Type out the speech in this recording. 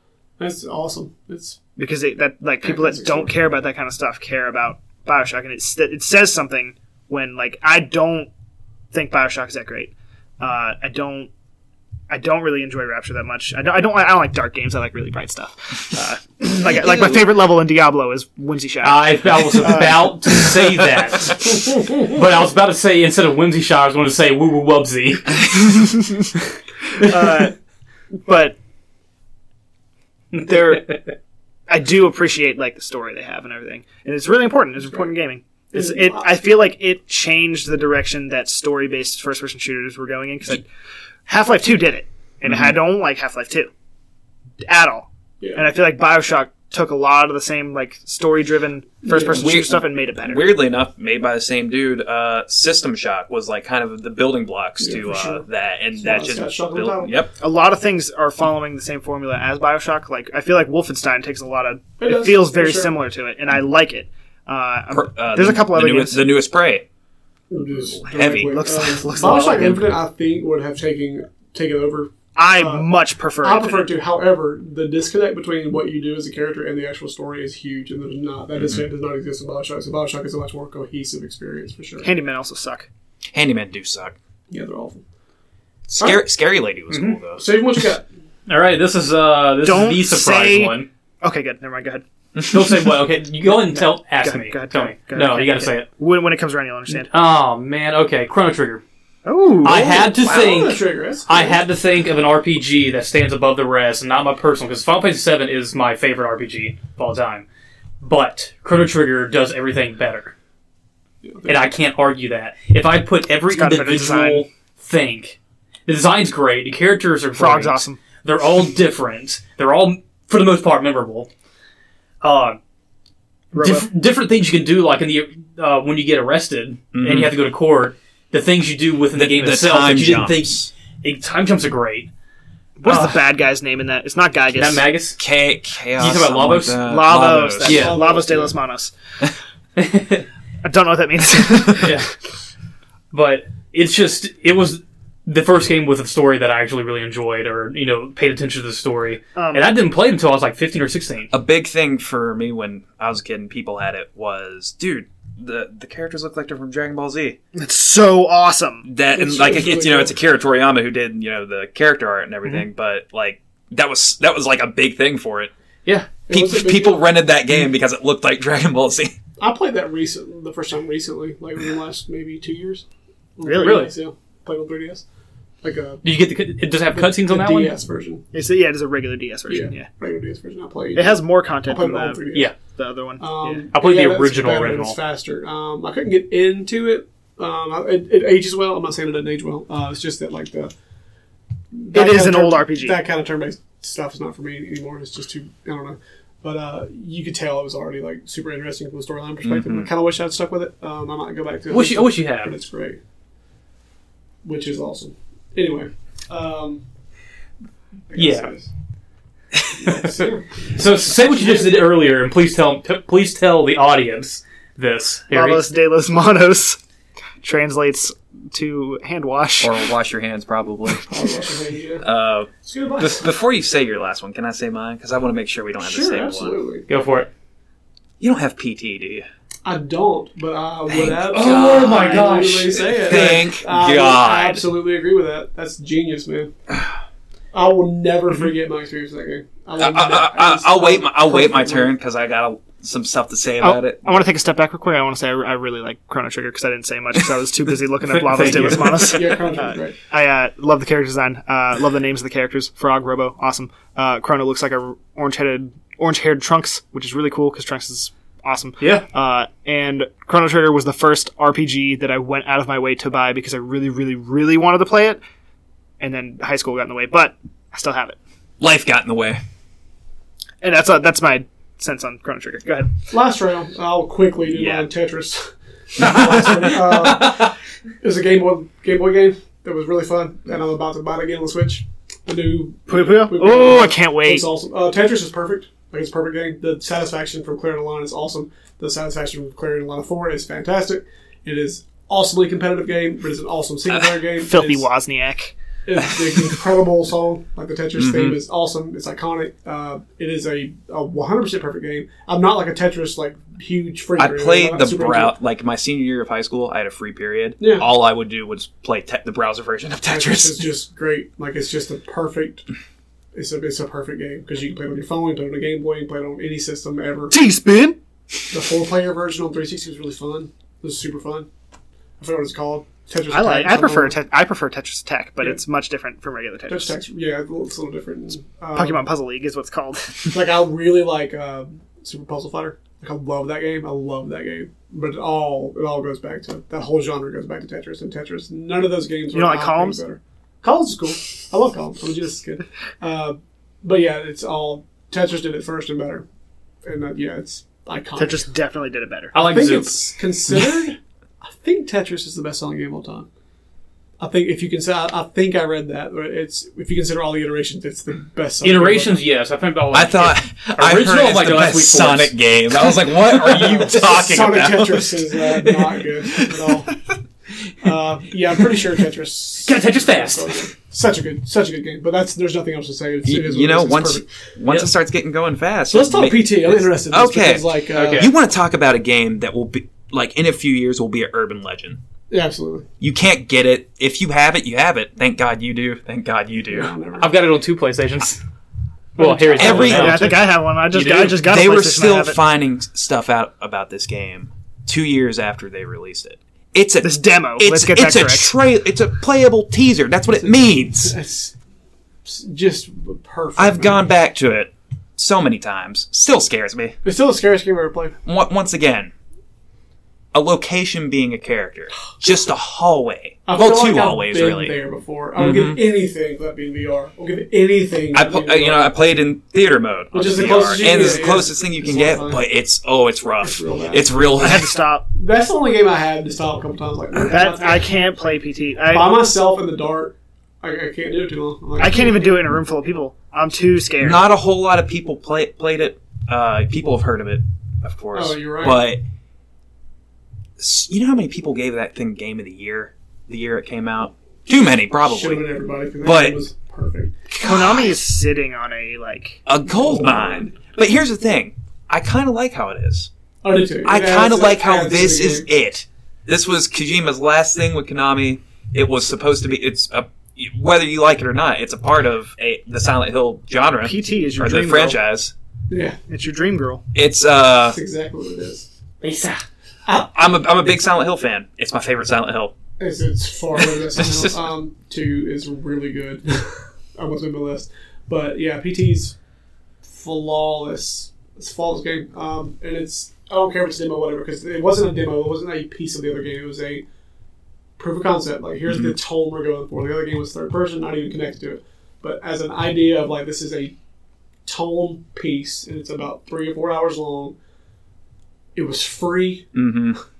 that's awesome. That's because it, that like people that don't care about that kind of stuff care about Bioshock, and it s- it says something when like I don't think Bioshock is that great. Uh, I don't. I don't really enjoy Rapture that much. I don't, I don't. I don't like dark games. I like really bright stuff. Uh, like like my favorite level in Diablo is Whimsy Shadow. I, I was about to say that, but I was about to say instead of whimsy shot, I was going to say woo woo wubsy. Uh, but there, I do appreciate like the story they have and everything, and it's really important. It's important in gaming. It's, it, I feel like it changed the direction that story based first person shooters were going in because Half Life Two did it, and I don't like Half Life Two at all. Yeah. And I feel like Bioshock took a lot of the same like story driven first person Yeah. shooter stuff and made it better. Weirdly enough, made by the same dude, uh, System Shock was like kind of the building blocks Yeah, to for uh, sure. that, and it's that got just Shock and built. Battle. Yep, A lot of things are following the same formula as Bioshock. Like I feel like Wolfenstein takes a lot of It it, does, feels for very sure. similar to it, and I like it. Uh, I'm- Per- uh, There's the- a couple the other newest, games. the newest Prey. We'll do this very Heavy. quick. Looks like- looks Bioshock like- Infinite, I think, would have taken taken over. I Uh, much prefer. I Infinite. prefer to. However, the disconnect between what you do as a character and the actual story is huge, and there's not that disconnect does not exist in Bioshock. So Bioshock is a much more cohesive experience for sure. Handyman also suck. Handyman do suck. Yeah, they're awful. Scary, scary lady was cool though. Save what you got. All right, this is uh, this Don't is the surprise say- one. Okay, good. Never mind. Go ahead. Don't say what. Okay, you go ahead and tell. Ask Go ahead, me. go ahead, tell go me. ahead, go no, ahead, you got go to say it. When, when it comes around, you'll understand. Oh man. Okay, Chrono Trigger. Oh, I had to Oh, think. the trigger. That's I had to think of an RPG that stands above the rest, and not my personal, because Final Fantasy VII is my favorite RPG of all time. but Chrono Trigger does everything better, and I can't argue that. If I put every It's got a better individual thing, the design's great, the characters are Frog's great, awesome. They're all different. They're all, for the most part, memorable. Uh, diff- different things you can do, like in the uh, when you get arrested and Mm-hmm. you have to go to court. The things you do within the, game itself that you didn't jumps. think. eh, Time jumps are great. What's Uh, the bad guy's name in that? It's not Gygas. Not Magus. Ca- chaos. You talking about something Lavos. like that. that's- Yeah. Lavos de los Manos. yeah, I don't know what that means. but it's just it was the first game with a story that I actually really enjoyed, or you know, paid attention to the story. Um, and I didn't play it until I was like fifteen or sixteen. A big thing for me when I was a kid and people had it was, dude, the the characters look like they're from Dragon Ball Z. it's so awesome. That and It's- like it's it's, you really Mm-hmm. know it's Akira Toriyama who did you know the character art and everything, but like that was that was like a big thing for it. Yeah, It Pe- was a big people deal. rented that game because it looked like Dragon Ball Z. I played that recent, the first time recently, like within the last maybe two years. Really? Really? Yeah. Played on 3DS. Like a did you get the? cut- It does it have cutscenes the on that one. DS version. It's yeah, it's a regular DS version. Yeah, Regular DS version. I played. it has more I content played than it on the, 3DS. Yeah. the other one. yeah. Um, I played the that's original better, original. It's faster. Um, I couldn't get into it. Um, I- it, it ages well. I'm not saying it doesn't age well. Uh, it's just that like the that is kind of an turn- old RPG. That kind of turn-based stuff is not for me anymore. It's just too I don't know. But uh, you could tell it was already like super interesting from a storyline perspective. I kind of wish I'd stuck with it. Um, I might go back to it. Mm-hmm. Wish you, I wish you had. but it's great, which is awesome. Anyway, um, I guess Yeah. it is. Yes, sir. So say what you just did earlier, and please tell t- please tell the audience this. Harry. Lavos de los Manos translates to hand wash. Or wash your hands probably. I'll wash my hands, yeah. Uh, It's good advice. bef- before you say your last one, can I say mine? Because I want to make sure we don't have the Sure, same one. absolutely. Go for it. You don't have PT, do you? I don't, but I would absolutely Oh my gosh. say it. Thank I God. Would absolutely agree with that. That's genius, man. I will never Mm-hmm. forget my experience with that game. I will I, never- will wait. My, uh, I'll wait my Perfect. turn because I got some stuff to say Oh, about it. I want to take a step back real quick. I want to say I, I really like Chrono Trigger because I didn't say much because I was too busy looking up Lavos Thank de you. los Manos. Yeah, Chrono great. I uh, love the character design. Uh, love the names of the characters. Frog, Robo, awesome. Uh, Chrono looks like a orange-headed, orange-haired Trunks, which is really cool because Trunks is awesome. Yeah. Uh, and Chrono Trigger was the first RPG that I went out of my way to buy because I really, really, really wanted to play it. And then high school got in the way, but I still have it. Life got in the way. And that's uh, that's my sense on Chrono Trigger. Go ahead. Last round, I'll quickly do Yeah. mine Tetris. Last round. Uh, it was a Game Boy Game Boy game that was really fun, and I'm about to buy it again on the Switch. The new Puyo Puyo. Oh, I can't wait. It's awesome. Uh, Tetris is perfect. Like it's a perfect game. The satisfaction from clearing a line is awesome. The satisfaction from clearing a line of four is fantastic. It is awesomely competitive game, but it's an awesome single player game. Filthy it's, Wozniak. It's an incredible song. Like the Tetris Mm-hmm. theme is awesome. It's iconic. Uh, it is a, a 100% perfect game. I'm not like a Tetris like huge freak. I or anything. I'm played not the super brow into it. like my senior year of high school. I had a free period. Yeah. All I would do was play te- the browser version of Tetris is Tetris. just great. Like it's just a perfect. It's a, it's a perfect game because you can play it on your phone, you can play it on a Game Boy, you can play it on any system ever. T-spin. The four player version on 360 was really fun. It was super fun. I forget what it's called. Tetris I like. Attack or I prefer. something. Te- I prefer Tetris Attack, but Yeah. it's much different from regular Tetris. Tetris Attack. Yeah, it's a little- it's a little different. Um, Pokemon Puzzle League is what's called. Like I really like uh, Super Puzzle Fighter. Like I love that game. I love that game. But it all it all goes back to that whole genre goes back to Tetris and Tetris. None of those games. You are don't not like any columns? Better. Columns is cool. I love columns. I'm just good. Uh, but yeah, it's all Tetris did it first and better. And uh, yeah, it's iconic. Tetris definitely did it better. I like I think Zoom. it's considered. I think Tetris is the best selling game of all time. I think if you can say, I, I think I read that. but It's if you consider all the iterations, it's the best. selling game of all time. Iterations, yes. I think about. I thought I heard Original, oh it's like, the last best week for us. Sonic game. I was like, what are you talking Sonic about? Tetris is uh, not good at all. Uh, yeah, I'm pretty sure Tetris. Get Tetris fast. Such a good, such a good game. But that's there's nothing else to say. It's, You, it is you what it know, is. It's once perfect. once Yep. it starts getting going fast. So let's talk ma- PT. I'm interested. In this Okay. Because, like, uh, Okay. You want to talk about a game that will be like in a few years will be an urban legend. Yeah, absolutely. You can't get it if you have it. You have it. Thank God you do. Thank God you do. I'll never- I've got it on two PlayStations. Well, Harry's Every- got it Yeah, I now. think I have one. I just Oh, You do? I just got. they a were PlayStation. I still have it. finding s- stuff out about this game two years after they released it. It's a This demo. It's, Let's get it's that a correct. tra- It's a playable teaser. That's what it means. It's just perfect. I've man. gone back to it so many times. Still scares me. It's still the scariest game I've ever played. Mo- Once again, a location being a character, just a hallway. I well, feel like two I've hallways been really. There Mm-hmm. before, I would give anything for that being VR. I'll give anything. I for pl- being I- you VR. know I played in theater mode, Which is the VR, closest you and can it's get, the yeah. closest thing you can It's a get. lot of fun. But it's oh, it's rough. It's real bad. It's real. I had to stop. that's the only game I had to stop a couple times. Like That I can't play PT. by I myself in the dark. I, I can't do it too long. I'm like, I can't even do it in a room full of people. I'm too scared. Not a whole lot of people play, played it. Uh, people have heard of it, of course. Oh, you're right. But s- you know how many people gave that thing Game of the Year the year it came out? Too Should many, have probably. been everybody because But- that was perfect. Konami is sitting on a like. A gold mine. But here's the thing. I kind of like how it is. I do too. I Yeah, kind of it's- like how it's a this is game. it. This was Kojima's last thing with Konami. It was supposed to be. It's a whether you like it or not. It's a part of a, the Silent Hill genre PT is your or the dream girl. franchise. Yeah, It's your dream girl. It's uh, that's exactly what it is. Lisa. I'm a I'm a big Silent Hill fan. It's my favorite Silent Hill. It's, it's far better than Silent Hill. Um, two is really good. I was on my list, but yeah, PT's flawless. It's a flawless game, um, and it's I don't care if it's a demo, or whatever, because it wasn't a demo. It wasn't a piece of the other game. It was a proof of concept. Like here's the tone we're going for. The other game was third person, not even connected to it. But as an idea of like this is a tone piece, and it's about three or four hours long. It was free. hmm